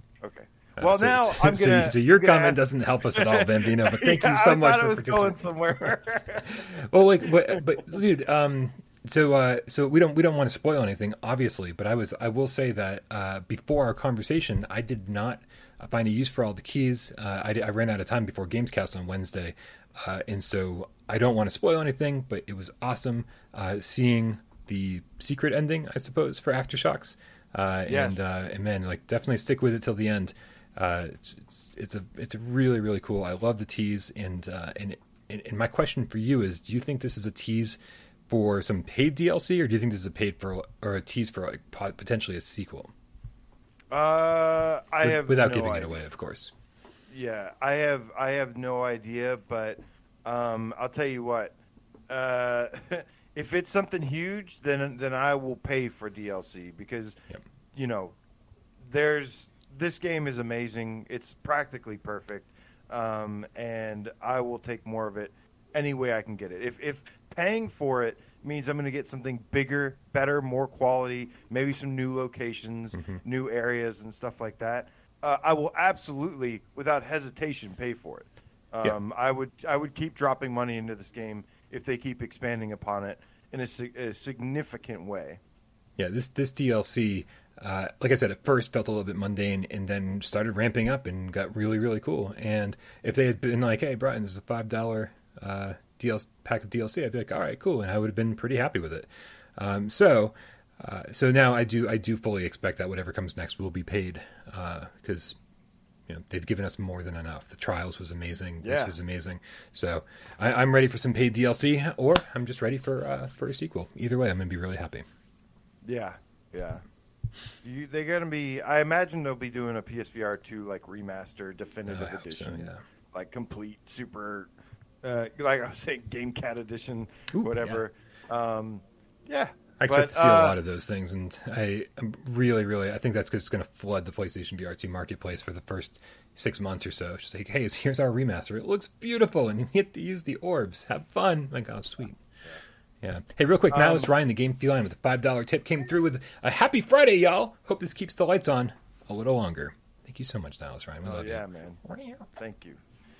Okay. Uh, Well, so- now so, I'm gonna. So, your gonna comment ask- doesn't help us at all, Bambino. But thank Yeah, you so I much for it was going somewhere. Well, like, but, but dude, um, so uh, so we don't we don't want to spoil anything, obviously. But I was I will say that uh, before our conversation, I did not find a use for all the keys. Uh, I, I ran out of time before Gamescast on Wednesday, uh, and so I don't want to spoil anything. But it was awesome uh, seeing the secret ending, I suppose, for AfterShocks. Uh, Yes. And uh, and man, like definitely stick with it till the end. Uh, it's, it's it's a it's really really cool. I love the tease, and uh, and and and my question for you is: Do you think this is a tease for some paid DLC, or do you think this is a paid for or a tease for like potentially a sequel? Uh, I With- have without no giving idea. it away, of course. Yeah, I have I have no idea, but um, I'll tell you what. Uh, if it's something huge, then then I will pay for DLC because Yep. you know there's this game is amazing. It's practically perfect, um, and I will take more of it any way I can get it. If if paying for it means I'm going to get something bigger, better, more quality, maybe some new locations, new areas, and stuff like that, uh, I will absolutely, without hesitation, pay for it. Yeah. Um, I would I would keep dropping money into this game if they keep expanding upon it in a, a significant way. Yeah, this this DLC, uh, like I said, at first felt a little bit mundane, and then started ramping up and got really really cool. And if they had been like, "Hey, Bryan, this is a five dollar uh, DLC pack of DLC," I'd be like, "All right, cool," and I would have been pretty happy with it. Um, so. Uh, so now I do I do fully expect that whatever comes next will be paid because you know they've given us more than enough. The trials was amazing. This was amazing. So I, I'm ready for some paid DLC, or I'm just ready for uh, for a sequel. Either way, I'm gonna be really happy. Yeah, yeah. You, they're gonna be. I imagine they'll be doing a PSVR two like remaster, definitive I hope so, edition, yeah. like complete super, uh, like I was saying, Game Cat edition, Ooh, whatever. Yeah. Um, yeah. I expect But, to see a uh, lot of those things, and I am really, really, I think that's just going to flood the PlayStation VR 2 marketplace for the first six months or so. Just like, hey, here's our remaster. It looks beautiful, and you get to use the orbs. Have fun. Like, oh, sweet. Yeah. Hey, real quick, now Um, it's Ryan, the game feline, with a five dollar tip came through with a happy Friday, y'all. Hope this keeps the lights on a little longer. Thank you so much, Dallas Ryan. We Oh love yeah, you. man. Thank you.